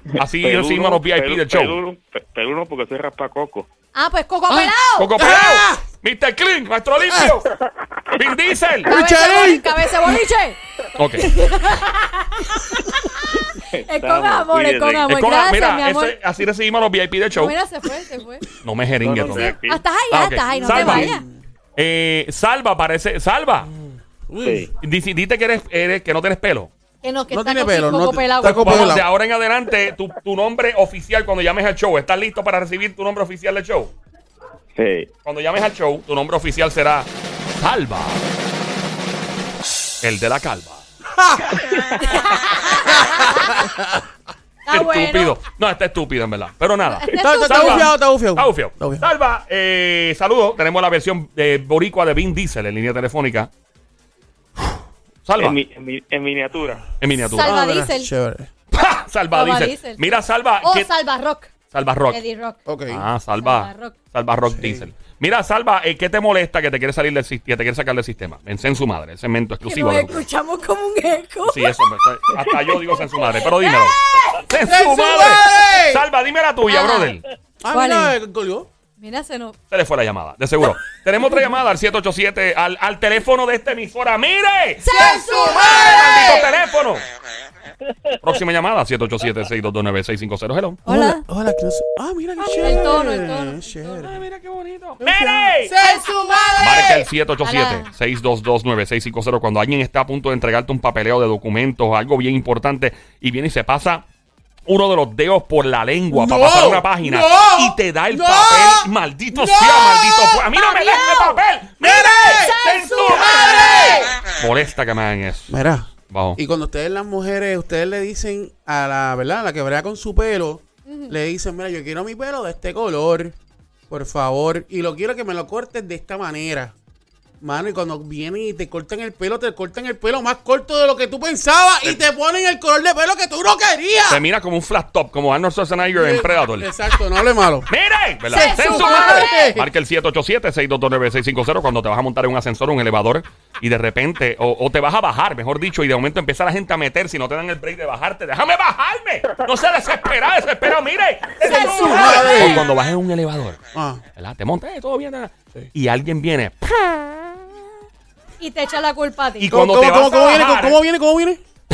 Así Peludo, recibimos a los VIP pelu- del show. peludo, pe- peludo porque soy raspacoco. Ah, pues Coco Ah, Pelao. ¡Coco Pelao! Ah. ¡Mr. Clean! ¡Maestro Limpio! ¡Vin Diesel! Cabeza Chelín. boli- Cabeza boliche. Ok. Es con amor, es con cuídense. amor. Es con la- Gracias, mi mira, amor. ese- así recibimos a los VIP del show. Mira, se fue, se fue. No me jeringue, No, no, Tommy. no. Sí. Ah, estás ahí, Ah, ah, ok. estás ahí, no Salva. te vayas. Eh, salva, parece. Salva. Uy. Dici- Dite que, eres, eres- que no tienes pelo. Que no, que No está tiene Coco- pelo, no Coco te- Pelao. está Coco- Vamos, Pelao. de ahora en adelante, tu, tu nombre oficial cuando llames al show. ¿Estás listo para recibir tu nombre oficial del show? Sí. Cuando llames al show, tu nombre oficial será Salva. El de la calva. Está estúpido. bueno. Este No, está estúpido, en verdad. Pero nada. Está Está, está, está estúpido. bufiado, está bufiado. Está bufiado. Está bufiado. Salva, eh, saludos. Tenemos la versión de boricua de Vin Diesel en línea telefónica. Salva, en, En, mi- en mi- en miniatura. miniatura. Salva Ah, mira, Diesel. Chévere. ¡Pah! Salva, Salva Diesel. Diesel. Mira, Salva. O que- Oh, Salva Rock. Salva Rock. Eddie Rock. Ok. Ah, Salva. Salva Rock. Salva Rock Diesel. Mira, Salva, eh, ¿qué te molesta que te quiere salir del sistema? Te quiere sacar del sistema. En Sen su madre, el segmento Que exclusivo. nos de- escuchamos como un eco. ¡Eh! Sí, eso. me- Hasta yo digo Sen su madre, pero dímelo. ¡Sen ¡Sen su su madre! madre! Salva, dime la tuya, Ajá. brother. Ah, ¿Cuál mira, es? eh, colgó. Mira, se nos. Se le fue la llamada, de seguro. Tenemos otra llamada al 787, al, al teléfono de esta emisora. ¡Mire! ¡Maldito teléfono! Próxima llamada, 787-622-9650. Hello. Hola. Hola, ¿qué es? Ah, mira qué chévere. El tono, el tono, el Chévere. tono. ¡Mire! ¡Ser su madre! Marca el 787-622-9650 cuando alguien está a punto de entregarte un papeleo de documentos, algo bien importante, y viene y se pasa uno de los dedos por la lengua para No, pasar una página no, y te da el no, papel. ¡Maldito no, sea, maldito! fu- ¡A mí no me des este papel! ¡Mire! ¡Sen su madre! Molesta que me hagan eso. Mira, Bajo. y cuando ustedes las mujeres, ustedes le dicen a la, ¿verdad? A la que brega con su pelo, le dicen, mira, yo quiero mi pelo de este color, por favor, y lo quiero que me lo cortes de esta manera. Mano, y cuando vienen y te cortan el pelo, te cortan el pelo más corto de lo que tú pensabas y te ponen el color de pelo que tú no querías. Eh, Se mira como un flat top, como Arnold Schwarzenegger en Predator. Exacto, no hable malo. ¡Miren! ¿Verdad? ¡Se ¡Sen su sube! madre! Marca el 787-622-9650 cuando te vas a montar en un ascensor o un elevador y de repente, o, o te vas a bajar, mejor dicho, y de momento empieza la gente a meter si no te dan el break de bajarte. ¡Déjame bajarme! ¡No se desespera, desespera! ¡Mire! ¡Se sube! O cuando vas en un elevador, Ah, ¿verdad? Te montas, eh, todo bien, nada. y alguien viene. Y te echa la culpa a ti. Y cuando te vas a viene, bajar- ¿Cómo viene? ¿Cómo viene?